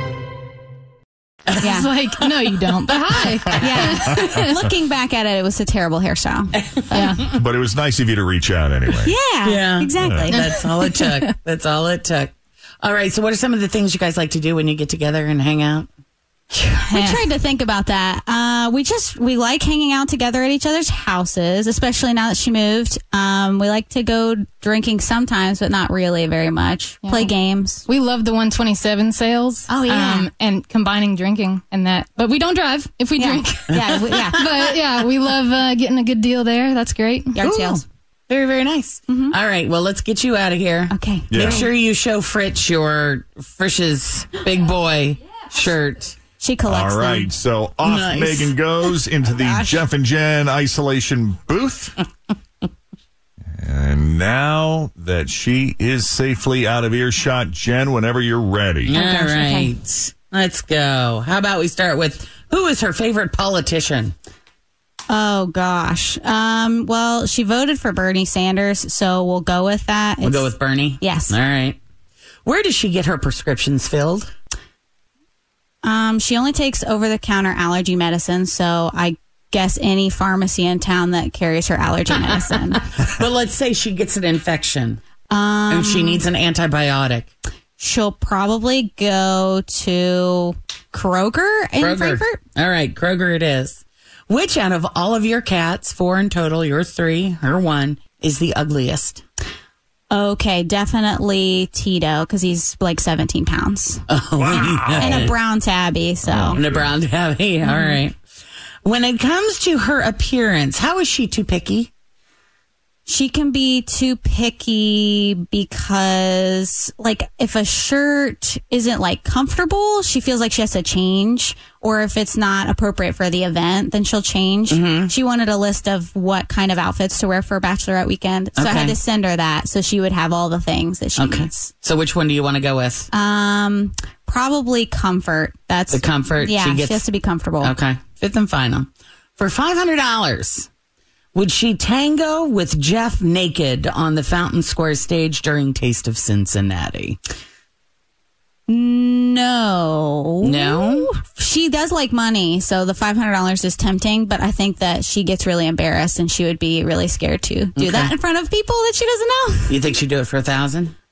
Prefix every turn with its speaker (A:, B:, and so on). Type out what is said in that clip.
A: It's
B: Yeah.
A: like, no, you don't. But hi.
B: Yeah. Looking back at it, it was a terrible hairstyle.
C: But it was nice of you to reach out anyway.
B: Yeah.
D: Yeah.
B: Exactly.
D: That's all it took. That's all it took. All right. So, what are some of the things you guys like to do when you get together and hang out?
B: We tried to think about that. Uh, we just we like hanging out together at each other's houses, especially now that she moved. Um, we like to go drinking sometimes, but not really very much. Play games.
A: We love the 127 sales. um,
B: Oh, yeah.
A: and combining drinking and that, but we don't drive if we
B: Yeah.
A: drink.
B: Yeah. We, yeah.
A: but yeah, we love uh, getting a good deal there. That's great.
B: Yard sales.
D: Very, very nice. All right. Well, let's get you out of here.
B: Okay.
C: Yeah.
D: Make sure you show Fritz your Frisch's big boy shirt.
B: She collects
C: All right,
B: them.
C: so off
D: Nice.
C: Megan goes into the Jeff and Jen isolation booth. and now that she is safely out of earshot, Jen, whenever you're ready.
D: All
B: Oh, gosh, okay.
D: right. Let's go. How about we start with who is her favorite politician?
B: Oh gosh. Um, well, she voted for Bernie Sanders, so we'll go with that.
D: We'll go with Bernie.
B: Yes.
D: All right. Where does she get her prescriptions filled?
B: Um, she only takes over the counter allergy medicine, so I guess any pharmacy in town that carries her allergy medicine.
D: but let's say she gets an infection and she needs an antibiotic.
B: She'll probably go to Kroger in Frankfurt.
D: All right, Kroger it is. Which out of all of your cats, four in total, your three, her one, is the ugliest?
B: Okay, definitely Tito because he's like 17 pounds
D: Oh, yeah.
B: and a brown tabby. So
D: and a brown tabby. All right. When it comes to her appearance, how is she too picky?
B: she can be too picky because like if a shirt isn't like comfortable she feels like she has to change or if it's not appropriate for the event then she'll change
D: Mm-hmm.
B: she wanted a list of what kind of outfits to wear for a bachelorette weekend so i
D: Okay.
B: had to send her that so she would have all the things that she needs
D: So which one do you want to go with?
B: um probably comfort that's
D: The comfort
B: yeah
D: she
B: she,
D: gets-
B: has to be comfortable
D: Okay. Fifth and final. For $500, would she tango with Jeff naked on the Fountain Square stage during Taste of Cincinnati?
B: no
D: No?
B: She does like money, so the five hundred dollars is tempting. But I think that she gets really embarrassed, and she would be really scared to do that in front of people that she doesn't
D: You think she'd do it for a thousand?